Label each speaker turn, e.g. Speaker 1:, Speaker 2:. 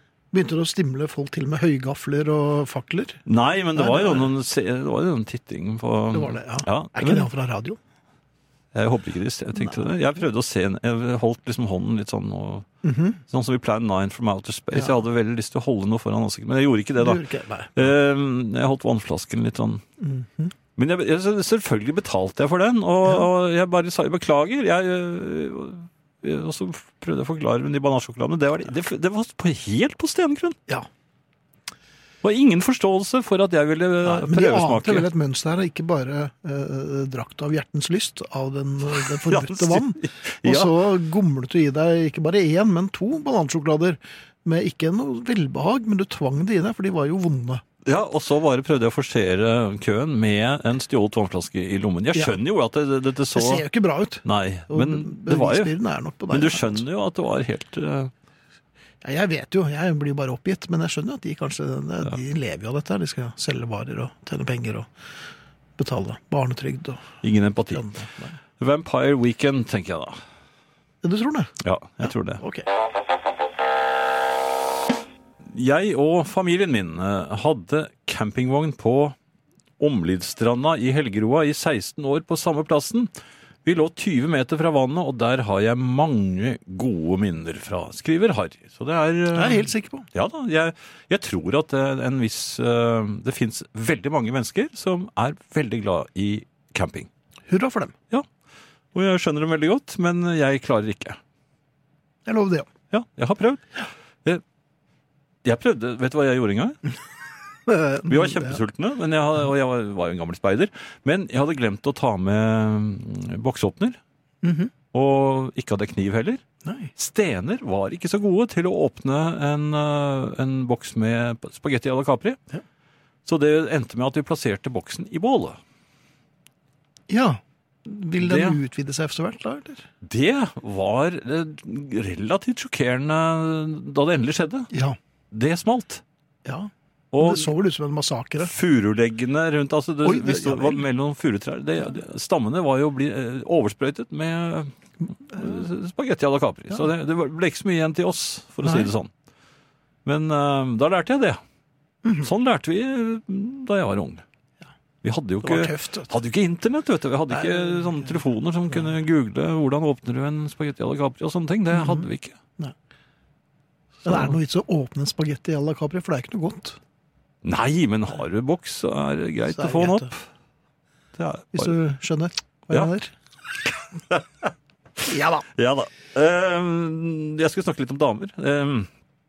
Speaker 1: Begynte det å stimle folk til med høygafler og fakler?
Speaker 2: Nei, men det
Speaker 1: Nei,
Speaker 2: var jo
Speaker 1: det-
Speaker 2: noen, se- det var jo noen titting på
Speaker 1: Det var det, ja.
Speaker 2: Mm. Ja,
Speaker 1: Er ikke
Speaker 2: men
Speaker 1: det han fra radio?
Speaker 2: jeg håper ikke de se- jeg tenkte det. Jeg prøvde å se en- Jeg holdt liksom hånden litt sånn og, Sånn som i Plan 9 from Outer Space. Jeg hadde veldig lyst til å holde noe foran ansiktet, men jeg gjorde ikke det, da.
Speaker 1: Du gjør ikke- Nei.
Speaker 2: Eh, Jeg holdt vannflasken litt sånn.
Speaker 1: Mhm.
Speaker 2: Men jeg, jeg, selvfølgelig betalte jeg for den, og, og jeg bare sa jeg beklager. Jeg, øh, øh, og så prøvde jeg å forklare med de banansjokoladene. Det var, det, det var på, helt på stengrunn.
Speaker 1: Ja.
Speaker 2: Det var ingen forståelse for at jeg ville
Speaker 1: Nei,
Speaker 2: øh,
Speaker 1: men de ante
Speaker 2: prøvesmake.
Speaker 1: vel et mønster her, ikke bare eh, drakt av hjertens lyst av den, eh, den forbudte
Speaker 2: Ja,
Speaker 1: vann. Og
Speaker 2: ja.
Speaker 1: så gomlet du i deg ikke bare én, men to banansjokolader. Med ikke noe velbehag, men du tvang det i deg, for de var jo vonde.
Speaker 2: ja, og så bare prøvde jeg å forsere køen med en stjålet vannflaske i lommen. Jeg
Speaker 1: Ja.
Speaker 2: skjønner jo at det, det, det så
Speaker 1: Det ser jo ikke bra ut.
Speaker 2: Nei,
Speaker 1: Og
Speaker 2: men det var jo
Speaker 1: bevisbyrden er nok på deg,
Speaker 2: Men du
Speaker 1: da.
Speaker 2: skjønner jo at det var helt øh,
Speaker 1: Ja, jeg vet jo, jeg blir jo bare oppgitt, men jeg skjønner at de kanskje de, de lever jo av dette. her. De skal selge varer og tjene penger og betale barnetrygd og
Speaker 2: ingen empati.
Speaker 1: lønne. Nei.
Speaker 2: Vampire Weekend, tenker jeg da.
Speaker 1: Ja, Du tror det?
Speaker 2: Ja, jeg tror det.
Speaker 1: Ok.
Speaker 2: Jeg og familien min eh, hadde campingvogn på Omlidstranda i Helgeroa i 16 år på samme plassen. Vi lå 20 meter fra vannet, og der har jeg mange gode minner fra, skriver Harry. Så det er, eh,
Speaker 1: Det er jeg helt sikker på.
Speaker 2: Ja da, jeg, jeg tror at eh, en viss, eh, det finnes veldig mange mennesker som er veldig glad i camping.
Speaker 1: Hurra for dem.
Speaker 2: Og jeg skjønner dem veldig godt, men jeg klarer ikke.
Speaker 1: Jeg lover det òg.
Speaker 2: Ja, jeg har prøvd. Jeg, jeg prøvde, vet du hva jeg gjorde en gang? Vi var kjempesultne, men jeg, hadde- og jeg var, var jo en gammel speider. Men jeg hadde glemt å ta med mm, boksåpner.
Speaker 1: Mhm.
Speaker 2: Og ikke hadde kniv heller.
Speaker 1: Nei.
Speaker 2: Stener var ikke så gode til å åpne en, eh, en boks med spagetti à la Capri.
Speaker 1: Ja.
Speaker 2: Så det endte med at vi plasserte boksen i bålet.
Speaker 1: Ja. Vil den
Speaker 2: Det-
Speaker 1: utvide seg etter hvert, da? eller?
Speaker 2: Det var eh, relativt sjokkerende da det endelig skjedde.
Speaker 1: Ja.
Speaker 2: Det smalt.
Speaker 1: ja. Det
Speaker 2: Og
Speaker 1: så vel ut som en massakre.
Speaker 2: furuleggene rundt altså det,
Speaker 1: Oi, det-
Speaker 2: Hvis det
Speaker 1: ja
Speaker 2: var
Speaker 1: vel.
Speaker 2: mellom furutrær det, det, Stammene var jo bli, eh, oversprøytet med eh, spagetti à la Capri. Så det, det ble ikke så mye igjen til oss, for å
Speaker 1: Nei.
Speaker 2: si det sånn. Men eh, da lærte jeg det.
Speaker 1: Mhm.
Speaker 2: Sånn lærte vi eh, da jeg var ung. Vi hadde jo
Speaker 1: Det var
Speaker 2: ikke,
Speaker 1: tøft. vet du.
Speaker 2: hadde jo ikke internett, vet du. Vi hadde ikke sånne telefoner som kunne google 'hvordan åpner du en spagetti à la Capri' og sånne ting. Det hadde vi ikke.
Speaker 1: Men er Mhm. det noe vits å åpne en spagetti à la Capri, for det er ikke noe godt.
Speaker 2: Nei, men har du boks, så er det greit
Speaker 1: Så er
Speaker 2: å få
Speaker 1: det
Speaker 2: den
Speaker 1: greit,
Speaker 2: opp. Det er
Speaker 1: Hvis
Speaker 2: bare-
Speaker 1: du skjønner hva jeg
Speaker 2: Ja.
Speaker 1: mener. Ja da.
Speaker 2: Ja da. Ehm, jeg skulle snakke litt om damer. Ehm,